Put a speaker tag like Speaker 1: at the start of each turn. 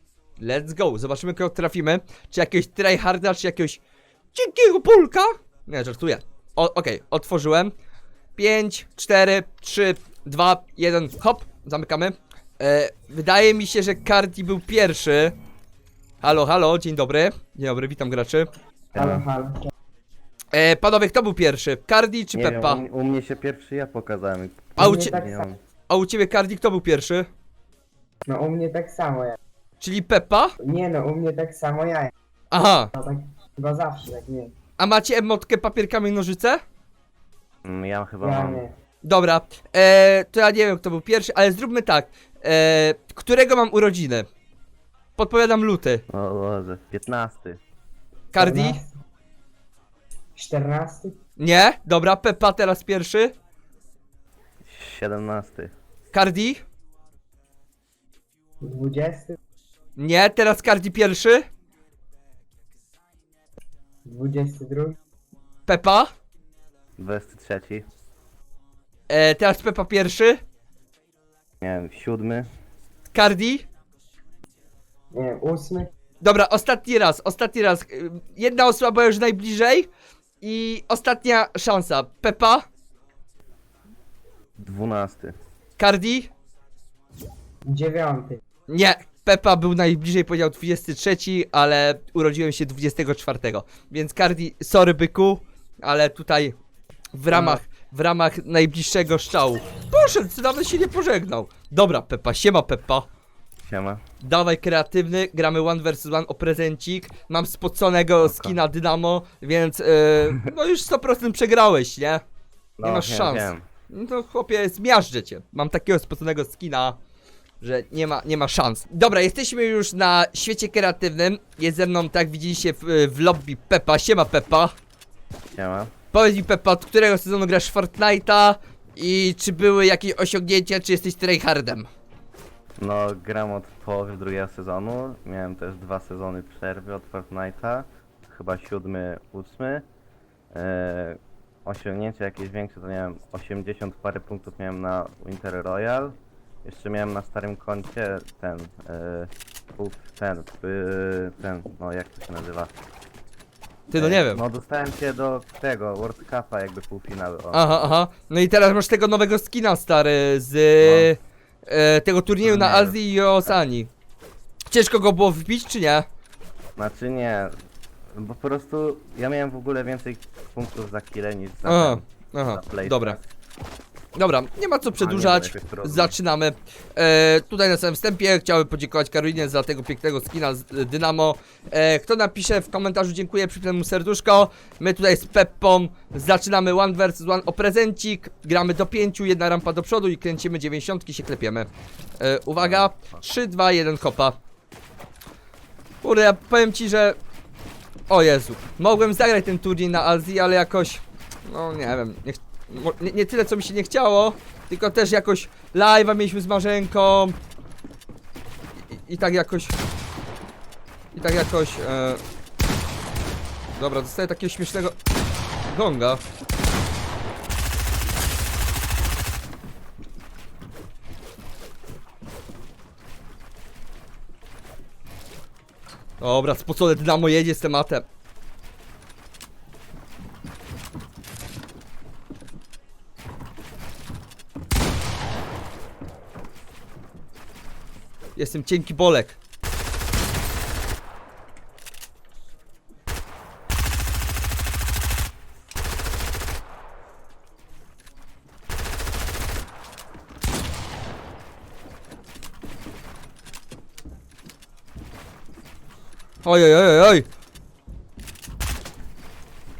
Speaker 1: Let's go, zobaczymy kogo trafimy. Czy jakiegoś tryharda, czy jakiegoś dzikiego Polka? Nie, żartuję. Okej, otworzyłem. 5, 4, 3, 2, 1, hop, zamykamy. E, wydaje mi się, że Cardi był pierwszy. Halo, halo, dzień dobry. Dzień dobry, witam graczy.
Speaker 2: Halo, halo.
Speaker 1: E, panowie, kto był pierwszy? Cardi czy
Speaker 3: Nie
Speaker 1: Peppa?
Speaker 3: wiem, u, u mnie się pierwszy ja pokazałem.
Speaker 1: A u,
Speaker 2: mnie
Speaker 1: cie-
Speaker 2: tak
Speaker 3: Nie
Speaker 2: samo.
Speaker 3: mam.
Speaker 1: a u ciebie Cardi kto był pierwszy?
Speaker 2: No u mnie tak samo ja.
Speaker 1: Czyli Peppa?
Speaker 2: Nie no, u mnie tak samo ja.
Speaker 1: Aha.
Speaker 2: No tak chyba zawsze tak nie.
Speaker 1: A macie emotkę papier, kamień, nożyce?
Speaker 3: Mm, Ja chyba
Speaker 2: Ja
Speaker 3: mam.
Speaker 2: nie.
Speaker 1: Dobra, e, to ja nie wiem kto był pierwszy, ale zróbmy tak. E, którego mam urodziny? Podpowiadam luty.
Speaker 3: O Boże, 15.
Speaker 1: Cardi?
Speaker 2: 14?
Speaker 1: Nie? Dobra, Peppa teraz pierwszy.
Speaker 3: 17.
Speaker 1: Cardi?
Speaker 2: 20?
Speaker 1: Nie, teraz Cardi pierwszy.
Speaker 2: 22?
Speaker 1: Peppa?
Speaker 3: 23.
Speaker 1: E, teraz Peppa pierwszy.
Speaker 3: Nie wiem, 7.
Speaker 1: Cardi?
Speaker 2: Nie wiem, 8?
Speaker 1: Dobra, ostatni raz, ostatni raz. E, Jedna osoba była już najbliżej. I ostatnia szansa. Peppa?
Speaker 3: 12.
Speaker 1: Cardi?
Speaker 2: 9?
Speaker 1: Nie, Peppa był najbliżej, powiedział 23, ale urodziłem się 24. Więc Cardi, sorry byku, ale tutaj w ramach, w ramach najbliższego szczału. Poszedł, co nawet się nie pożegnał. Dobra, Peppa, siema Peppa.
Speaker 3: Siema.
Speaker 1: Dawaj kreatywny, gramy one vs one o prezencik. Mam spoconego skina Dynamo, więc yy, no już 100% przegrałeś, nie? Nie masz
Speaker 3: wiem,
Speaker 1: szans.
Speaker 3: Wiem.
Speaker 1: No chłopie, zmiażdżę cię. Mam takiego spoconego skina, że nie ma, nie ma szans. Dobra, jesteśmy już na świecie kreatywnym. Jest ze mną, tak widzieliście w, w lobby Peppa. Siema Peppa.
Speaker 3: Siema.
Speaker 1: Powiedz mi Peppa, od którego sezonu grasz w Fortnite'a? I czy były jakieś osiągnięcia, czy jesteś tryhardem?
Speaker 3: No, gram od połowy drugiego sezonu. Miałem też dwa sezony przerwy od Fortnite'a. Chyba siódmy, ósmy. E, osiągnięcia jakieś większe to wiem, 80 parę punktów miałem na Winter Royal. Jeszcze miałem na starym koncie ten, e, pół- ten, e, ten, no jak to się nazywa?
Speaker 1: Ty, no
Speaker 3: E,
Speaker 1: nie wiem.
Speaker 3: No dostałem się do tego, World Cupa jakby półfinały. O.
Speaker 1: Aha, aha. No i teraz masz tego nowego skina, stary, z e, tego turnieju na
Speaker 3: Turnieju.
Speaker 1: Azji i Oceanii. Ciężko go było wbić, czy nie?
Speaker 3: Znaczy nie, bo po prostu ja miałem w ogóle więcej punktów za kile niż za
Speaker 1: Aha,
Speaker 3: ten,
Speaker 1: aha,
Speaker 3: za play.
Speaker 1: dobra. Dobra, nie ma co przedłużać. Zaczynamy. E, tutaj na samym wstępie chciałbym podziękować Karolinie za tego pięknego skina z e, Dynamo. E, kto napisze w komentarzu dziękuję, przypnę mu serduszko. My tutaj z Peppą zaczynamy one vs one o prezencik. Gramy do pięciu, jedna rampa do przodu i kręcimy dziewięćdziesiątki, się klepiemy. E, uwaga, 3, 2, 1, kopa. Kurde, ja powiem ci, że... O Jezu, mogłem zagrać ten turniej na Azji, ale jakoś... No nie wiem, nie, ch- nie, nie tyle co mi się nie chciało, tylko też jakoś live'a mieliśmy z Marzenką. I, i tak jakoś i tak jakoś e... Dobra, dostaję takiego śmiesznego gonga. Dobra, spocone dynamo jedzie z tematem Jestem cienki bolek. Oj, oj, oj, oj!